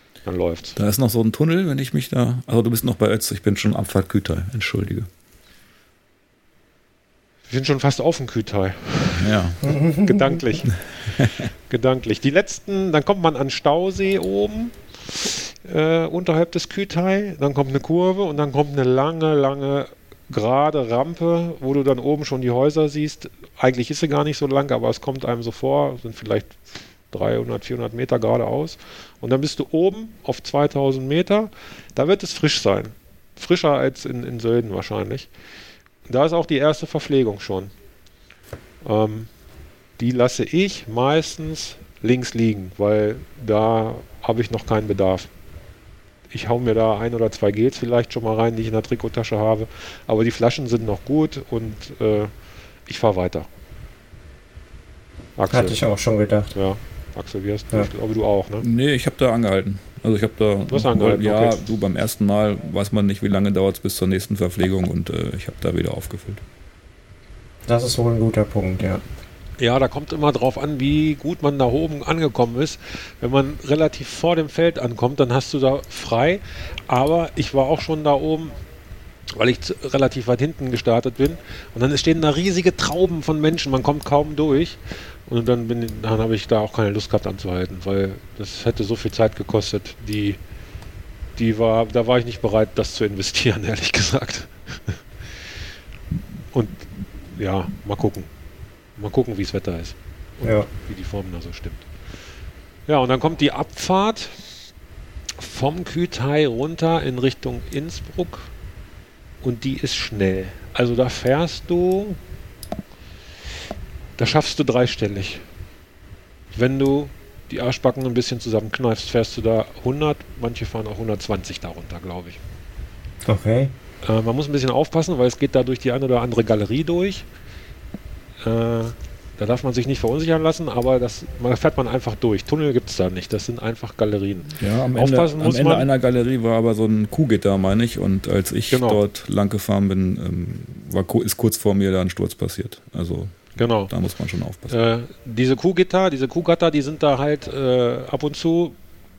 dann läuft's. Da ist noch so ein Tunnel, wenn ich mich da. Also du bist noch bei Ötz, ich bin schon Abfahrt Kühltal, entschuldige. Wir sind schon fast auf dem Kühltal. Ja. Gedanklich. Gedanklich. Die letzten, dann kommt man an Stausee oben, äh, unterhalb des Kühltal, dann kommt eine Kurve und dann kommt eine lange, lange gerade Rampe, wo du dann oben schon die Häuser siehst. Eigentlich ist sie gar nicht so lang, aber es kommt einem so vor, sind vielleicht 300, 400 Meter geradeaus. Und dann bist du oben auf 2000 Meter. Da wird es frisch sein. Frischer als in, in Sölden wahrscheinlich da ist auch die erste Verpflegung schon. Ähm, die lasse ich meistens links liegen, weil da habe ich noch keinen Bedarf. Ich hau mir da ein oder zwei Gels vielleicht schon mal rein, die ich in der Trikottasche habe. Aber die Flaschen sind noch gut und äh, ich fahre weiter. Axel. Hatte ich auch schon gedacht. Ja, Axel, wie hast du? Ja. Ich glaube, du auch, ne? Nee, ich habe da angehalten. Also ich habe da. Angehalten, Ja, okay. du beim ersten Mal weiß man nicht, wie lange dauert es bis zur nächsten Verpflegung und äh, ich habe da wieder aufgefüllt. Das ist wohl ein guter Punkt, ja. Ja, da kommt immer drauf an, wie gut man da oben angekommen ist. Wenn man relativ vor dem Feld ankommt, dann hast du da frei. Aber ich war auch schon da oben, weil ich relativ weit hinten gestartet bin. Und dann stehen da riesige Trauben von Menschen. Man kommt kaum durch. Und dann, bin, dann habe ich da auch keine Lust gehabt anzuhalten, weil das hätte so viel Zeit gekostet. Die, die war, da war ich nicht bereit, das zu investieren, ehrlich gesagt. Und ja, mal gucken. Mal gucken, wie das Wetter ist. Und ja. wie die Form da so stimmt. Ja, und dann kommt die Abfahrt vom Kütai runter in Richtung Innsbruck. Und die ist schnell. Also da fährst du, da schaffst du dreistellig. Wenn du die Arschbacken ein bisschen zusammenkneifst, fährst du da 100, manche fahren auch 120 darunter, glaube ich. Okay. Äh, man muss ein bisschen aufpassen, weil es geht da durch die eine oder andere Galerie durch. Äh, da darf man sich nicht verunsichern lassen, aber das man fährt man einfach durch. Tunnel gibt es da nicht, das sind einfach Galerien. Ja, am Ende, am Ende einer Galerie war aber so ein Kuhgitter, meine ich, und als ich genau. dort lang gefahren bin, ähm, war, ist kurz vor mir da ein Sturz passiert. Also genau. da muss man schon aufpassen. Äh, diese Kuhgitter, diese Kuhgatter, die sind da halt äh, ab und zu,